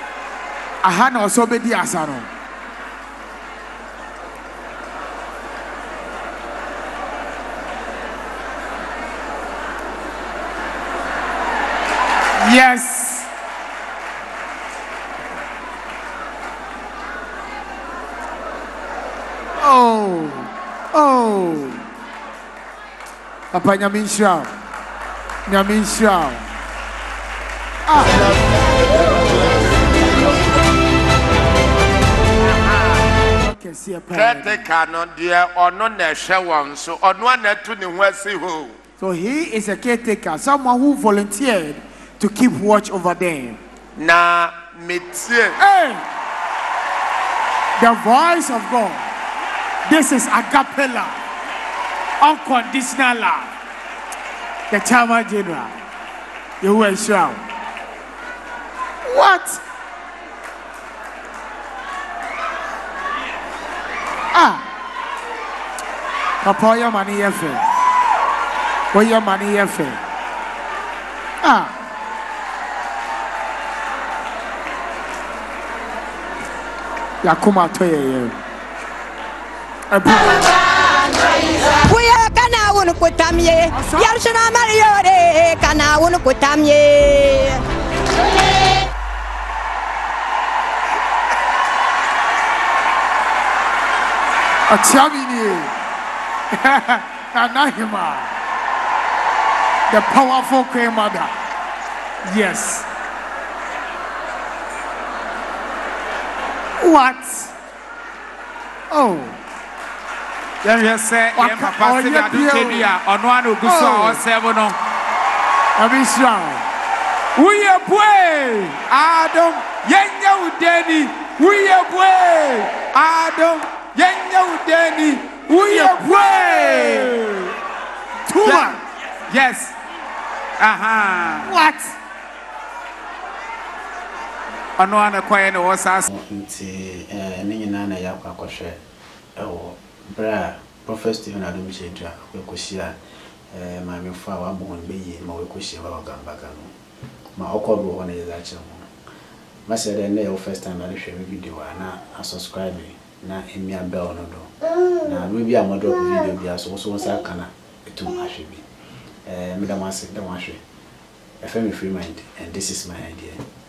aha na ọsọ bedi asa no. Yes. Oh. Oh. Papa nyame nhyira. Nyame nhyira. Ah. Caretaker no deɛ ɔno na ɛhwɛ wɔn so ɔno a na ɛto ne ho asi hɔ So he is a caretaker, someone who volunteered to keep watch over them. na metie Hey! The voice of God. This is agape love. Unconditional love. The Chairman General. You were sure. What? Ah. Papa, your money, your fair. Where your money, your fair. Ah. Yakuma toye. Ebu. Kuya kana wunu kutamye. Yarsuna mariyore kana wunu kutamye. Achamini. Anahima. The powerful Queen Mother. Yes. What? Oh. sɛ Waka- yɛn papa sɛ ɔyɛ de ado bio. kyɛdi a ɔno a na ogu so a ɔsɛ mu no Abisha. woyɛ bue adom yɛnyɛ wo dani woyɛ bue adom Deni, we are brave. Tuma. Yes. Aha. Uh-huh. What? ɔno ana kɔɛ na ɛwɔ saa nti ne nyinaa na yɛakɔ akɔhwɛ ɛwɔ berɛ a prɔfɛt stephen adomkyɛntu a wɔakɔhyia maamefo a wɔabɔ hɔn bɛyie ma wɔakɔhyia hɔ a ɔgambaga no ma ɔkɔ bi wɔ hɔ na yɛdze akyerɛ ho masɛ dɛ nnɛ yɛwo first time ade hwɛ me video a na asubscribe na mmea bɛl no do. Mm. Na nneɛma bi a wɔdɔɔko video bi a so wɔso wɔn nsa kana etum ahwɛ bi. Eh, Ɛɛ mi dɛm ase dɛm ahwɛ. Ɛfɛ mi free mind and this is my idea.